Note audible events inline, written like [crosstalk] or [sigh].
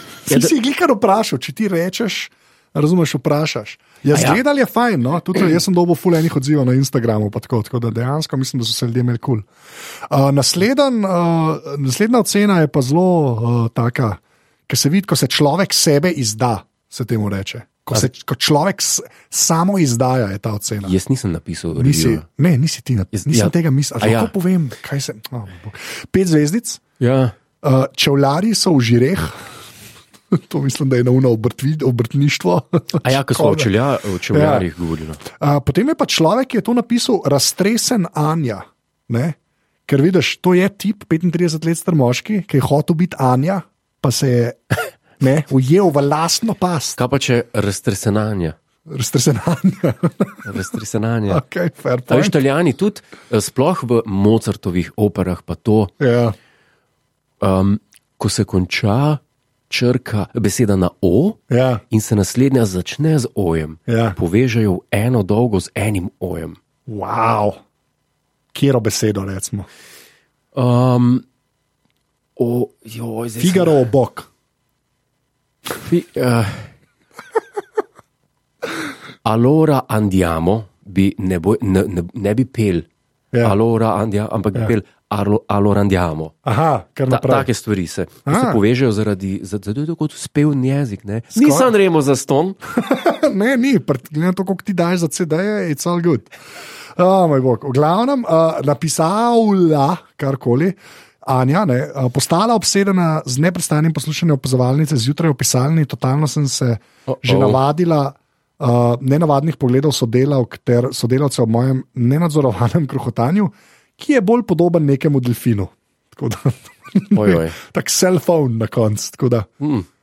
Ti Ja, si jih kar vprašal, če ti rečeš, razumeš, vprašaš. Ja, A ja. zgledal je fajn, no? tudi jaz sem dobil ful enih odzivov na Instagramu, pa tako, tako da dejansko mislim, da so se ljudje imeli kul. Cool. Uh, nasleden, uh, naslednja ocena je pa zelo uh, taka, ker se vidi, ko se človek sebe izda, se temu reče. Ko, se, ko človek s, samo izdaja, je ta ocena. Jaz nisem napisal, da Nisi, ne, nisi ti, na- Jaz- nisem ja. ja. tega mislil. A Ali ja. lahko povem, kaj sem. Oh, moj bog. Pet zvezdic. Ja. Uh, čevlari so v žireh, [laughs] to mislim, da je naumno obrtništvo. A ja, [laughs] ko smo o čelja- o Ja. čevljarjih govorili. no. Uh, potem je pa človek, ki je to napisal, raztresen Anja. Ne? Ker vidiš, to je tip 35 let star moški, ki je hotel biti Anja, pa se [laughs] je ne, ujel v lastno past, Kaj pa če raztresenanja? raztresen Anja. [laughs] Raztresenanja. [laughs] okay, fair A point. veš, Italijani tudi, eh, sploh v Mozartovih operah, pa to, Ja, um, ko se konča črka, beseda na O ja. in se naslednja začne z ojem, Ja. povežejo v eno dolgo z enim ojem. Wow. Kjero besedo recimo? Um, o, joj, zdaj sem- Figaro obok. Fi, uh, allora andiamo, bi ne, bo, ne, ne, ne bi pel. Ja. Allora andiamo, ampak bi pel allo- allora andiamo. Aha, kar Ta, naprej. take stvari se, se A. povežejo zaradi, zato je to kot spevni jezik. Ne? Ni San Remo za ston, [laughs] ne, ni, pr- glede na to, koliko ti daš za CD-je, it's all good. Oh, moj bog. V glavnem, uh, napisala karkoli. Anja, ne, eh, postala obsedena z neprestanim poslušanjem opazovalnice zjutraj v pisalni, totalno sem se Uh-oh. že navadila uh, nenavadnih pogledov sodelavk ter sodelavcev ob mojem nenadzorovanem krohotanju, ki je bolj podoben nekemu delfinu. Tako da, Ojoj. [laughs] tak cell phone na koncu. tako da,